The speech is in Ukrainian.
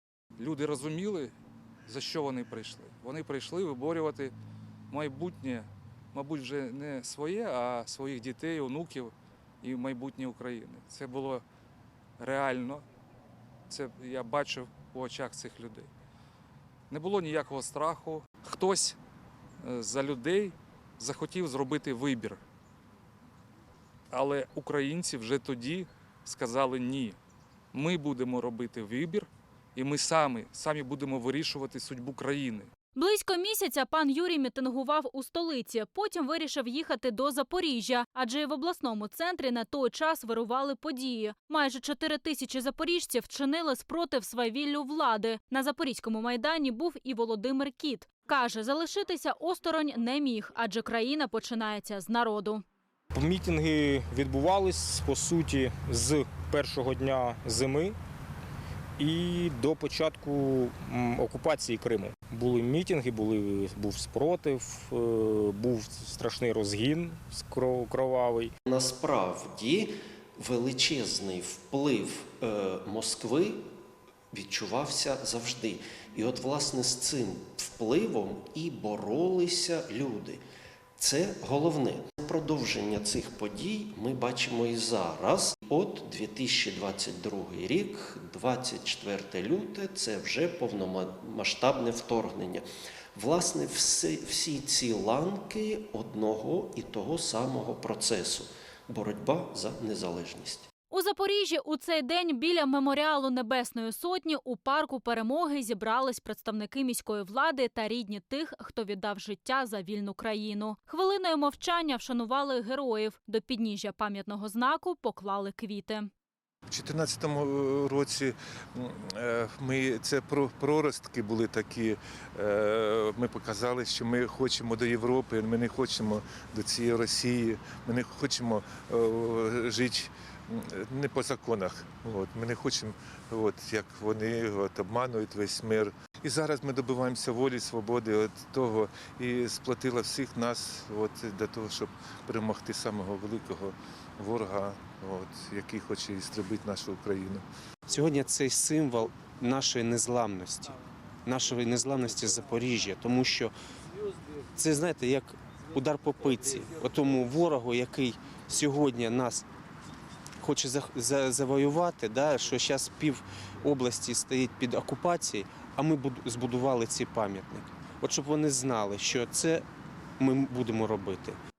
Люди розуміли, за що вони прийшли. Вони прийшли виборювати майбутнє, мабуть, вже не своє, а своїх дітей, онуків і майбутнє України. Це було реально. Це я бачив у очах цих людей. Не було ніякого страху. Хтось е, за людей захотів зробити вибір. Але українці вже тоді сказали ні. Ми будемо робити вибір, і ми самі, самі будемо вирішувати судьбу країни. Близько місяця пан Юрій мітингував у столиці. Потім вирішив їхати до Запоріжжя, адже і в обласному центрі на той час вирували події. Майже 4 тисячі запоріжців чинили спротив свавіллю влади. На запорізькому майдані був і Володимир Кіт. Каже, залишитися осторонь не міг, адже країна починається з народу. Мітинги відбувались по суті з першого дня зими і до початку окупації Криму. Були мітинги, були, був спротив, е, був страшний розгін кровавий. Насправді величезний вплив е, Москви відчувався завжди. І от, власне, з цим впливом і боролися люди. Це головне. Продовження цих подій ми бачимо і зараз. От 2022 рік, 24 люте, це вже повномасштабне вторгнення. Власне, всі, всі ці ланки одного і того самого процесу боротьба за незалежність. У Запоріжжі у цей день біля меморіалу Небесної Сотні у парку перемоги зібрались представники міської влади та рідні тих, хто віддав життя за вільну країну. Хвилиною мовчання вшанували героїв. До підніжжя пам'ятного знаку поклали квіти. У 2014 році е, ми це про- проростки були такі. е, Ми показали, що ми хочемо до Європи, ми не хочемо до цієї Росії, ми не хочемо е, жити не по законах. От. Ми не хочемо, от, як вони от, обманують весь мир. І зараз ми добиваємося волі, свободи от того і сплотила всіх нас от, для того, щоб перемогти самого великого ворога, от, який хоче істребити нашу Україну. Сьогодні цей символ нашої незламності, нашої незламності Запоріжжя, тому що це, знаєте, як удар по пиці, тому ворогу, який сьогодні нас хоче завоювати, да, що зараз пів області стоїть під окупацією, а ми буд- збудували ці пам'ятники. От щоб вони знали, що це ми будемо робити.